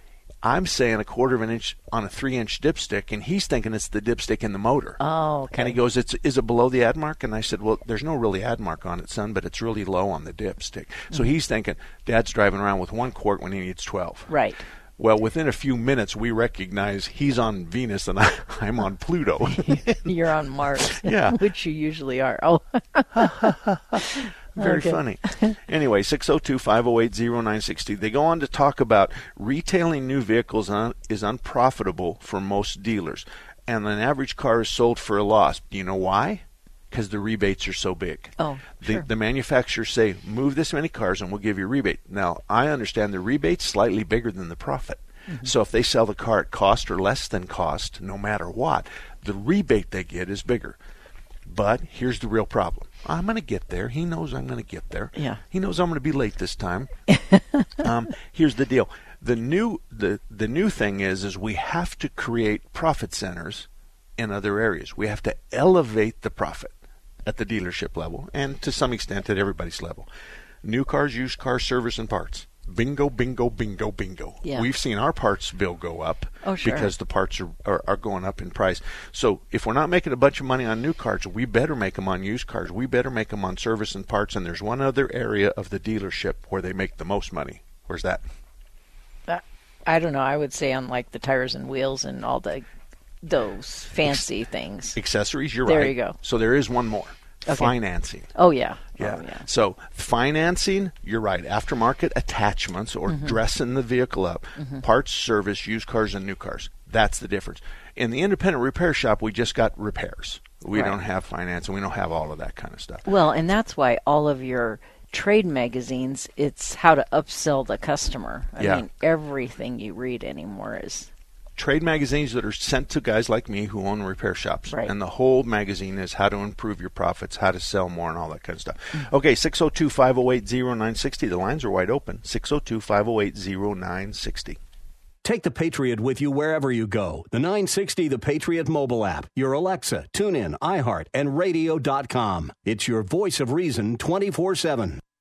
I'm saying a quarter of an inch on a three inch dipstick, and he's thinking it's the dipstick in the motor. Oh, okay. And he goes, "It's is it below the ad mark?" And I said, "Well, there's no really ad mark on it, son, but it's really low on the dipstick." So Mhm. he's thinking, "Dad's driving around with one quart when he needs 12. Right. Well, within a few minutes, we recognize he's on Venus and I, I'm on Pluto. You're on Mars. Yeah. Which you usually are. Oh. Very Okay. funny. Anyway, 602 508 0960. They go on to talk about retailing new vehicles is unprofitable for most dealers, and an average car is sold for a loss. Do you know why? Because the rebates are so big. Oh, The, sure. the manufacturers say, move this many cars and we'll give you a rebate. Now, I understand the rebate's slightly bigger than the profit. Mm-hmm. So if they sell the car at cost or less than cost, no matter what, the rebate they get is bigger. But here's the real problem. I'm going to get there. He knows I'm going to get there. Yeah. He knows I'm going to be late this time. um, here's the deal. The new the the new thing is is we have to create profit centers in other areas. We have to elevate the profit at the dealership level and to some extent at everybody's level. New cars, used cars, service and parts. Bingo, bingo, bingo, bingo. Yeah. We've seen our parts bill go up Oh, sure. because the parts are, are, are going up in price. So if we're not making a bunch of money on new cars, we better make them on used cars. We better make them on service and parts. And there's one other area of the dealership where they make the most money. Where's that? Uh, I don't know. I would say on like the tires and wheels and all the those fancy things. Accessories. You're There right. There you go. So there is one more. Okay. Financing. Oh yeah. Yeah. Oh, yeah. So financing, you're right. Aftermarket attachments or Mhm. dressing the vehicle up, Mhm. parts, service, used cars, and new cars. That's the difference. In the independent repair shop, we just got repairs. We Right. don't have finance, and we don't have all of that kind of stuff. Well, and that's why all of your trade magazines, it's how to upsell the customer. I Yeah. mean, everything you read anymore is Trade magazines that are sent to guys like me who own repair shops. Right. And the whole magazine is how to improve your profits, how to sell more, and all that kind of stuff. Mm-hmm. Okay, 602 508 0960. The lines are wide open. 602 508 0960. Take the Patriot with you wherever you go. The 960 The Patriot mobile app, your Alexa, TuneIn, iHeart, and radio.com. It's your voice of reason 24 7.